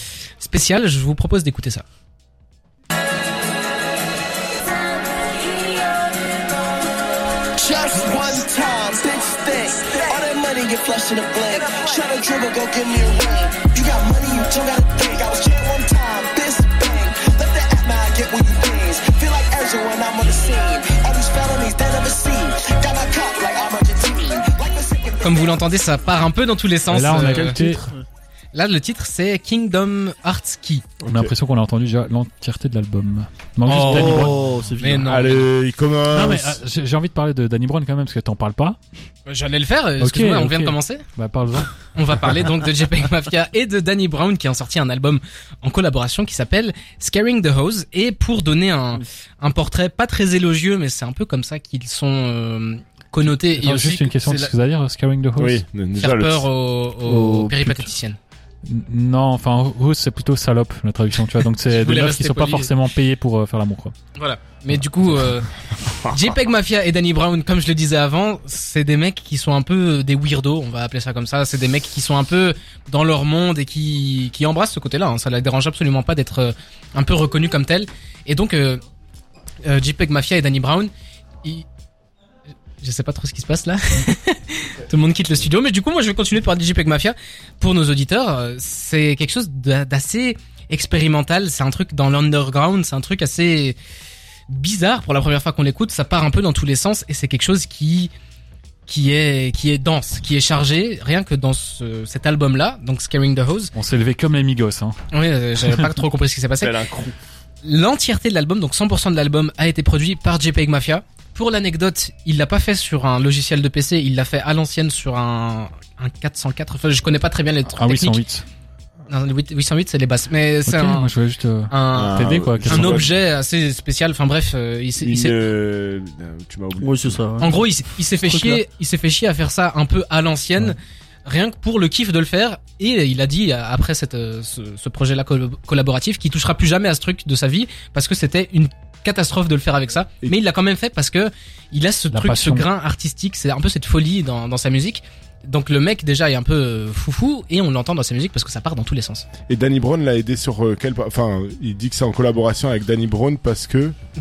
spécial. Je vous propose d'écouter ça. Just one time, big stick. All that money get flushed in the blink. Try to dribble, go give me a ring. You got money, you don't gotta think. I was jail one time, this bang. Left the app, now I get what you things. Feel like Ezra when I'm on the scene. All these felonies they never seen. Got my cup like I'm Argentine. Like the second Comme vous l'entendez, ça part un peu dans tous les sens. là, on Euh, a capté- Là, le titre, c'est Kingdom Hearts Key. on a l'impression qu'on a entendu déjà l'entièreté de l'album. Il manque Oh. juste Danny Brown. c'est Mais non, euh, Allez, il commence. Non, mais ah, j'ai j'ai envie de parler de Danny Brown quand même, parce que t'en parles pas. j'allais le faire. euh, Excuse-moi, on ok. vient de commencer. Bah, parle-en. On va parler donc de JPEG Mafia et de Danny Brown qui ont sorti un album en collaboration qui s'appelle Scaring the Hose. Et pour donner un, un portrait pas très élogieux, mais c'est un peu comme ça qu'ils sont euh, connotés. et Attends, aussi Juste une question c'est de ce que vous allez dire, Scaring the Host. Oui, déjà faire le peur aux, aux aux péripatéticiennes. N- Non, enfin, host, c'est plutôt salope, la traduction, tu vois. Donc, Je c'est des voulais meufs rester qui sont pas poli. forcément payées pour euh, faire l'amour, quoi. Voilà. Mais du coup, euh, JPEG Mafia et Danny Brown, comme je le disais avant, c'est des mecs qui sont un peu euh, des weirdos, on va appeler ça comme ça. C'est des mecs qui sont un peu dans leur monde et qui, qui embrassent ce côté-là. hein. Ça la dérange absolument pas d'être euh, un peu reconnu comme tel. Et donc, euh, euh, JPEG Mafia et Danny Brown, ils... Je sais pas trop ce qui se passe là. Tout le monde quitte le studio, mais du coup, moi, je vais continuer de parler de JPEG Mafia. Pour nos auditeurs, euh, c'est quelque chose d'a- d'assez expérimental. C'est un truc dans l'underground. C'est un truc assez bizarre pour la première fois qu'on l'écoute. Ça part un peu dans tous les sens et c'est quelque chose qui qui est qui est dense, qui est chargé. Rien que dans ce- cet album-là, donc Scaring the Hose. On s'est levé comme les migos, hein. Oui, euh, j'avais pas trop compris ce qui s'est passé. tel un crew. L'entièreté de l'album, donc 100% de l'album, a été produit par JPEG Mafia. Pour l'anecdote, il l'a pas fait sur un logiciel de PC, il l'a fait à l'ancienne sur un, un 404. Enfin, je connais pas très bien les trucs Un techniques. 808. Non, le 8- 808, c'est les basses. Mais c'est Ok, un, moi, je voulais juste euh, un, Ah, t'aider, quoi. ouais. qu'est-ce un qu'on- objet assez spécial. Enfin bref, euh, il, s'est- il Une, s'est- euh, euh, tu m'as oublié. Oui, c'est ça. ouais. en gros, il, s'est- il s'est fait truc-là. chier, il s'est fait chier à faire ça un peu à l'ancienne. Rien que pour le kiff de le faire, et il a dit euh, après cette, euh, ce, ce projet-là col- collaboratif qu'il touchera plus jamais à ce truc de sa vie parce que c'était une catastrophe de le faire avec ça. Et- Mais il l'a quand même fait parce que il a ce La truc, passion. ce grain artistique, c'est un peu cette folie dans, dans sa musique. Donc le mec déjà est un peu euh, foufou et on l'entend dans sa musique parce que ça part dans tous les sens. Et Danny Brown l'a aidé sur euh, quel. Enfin, il dit que c'est en collaboration avec Danny Brown parce que.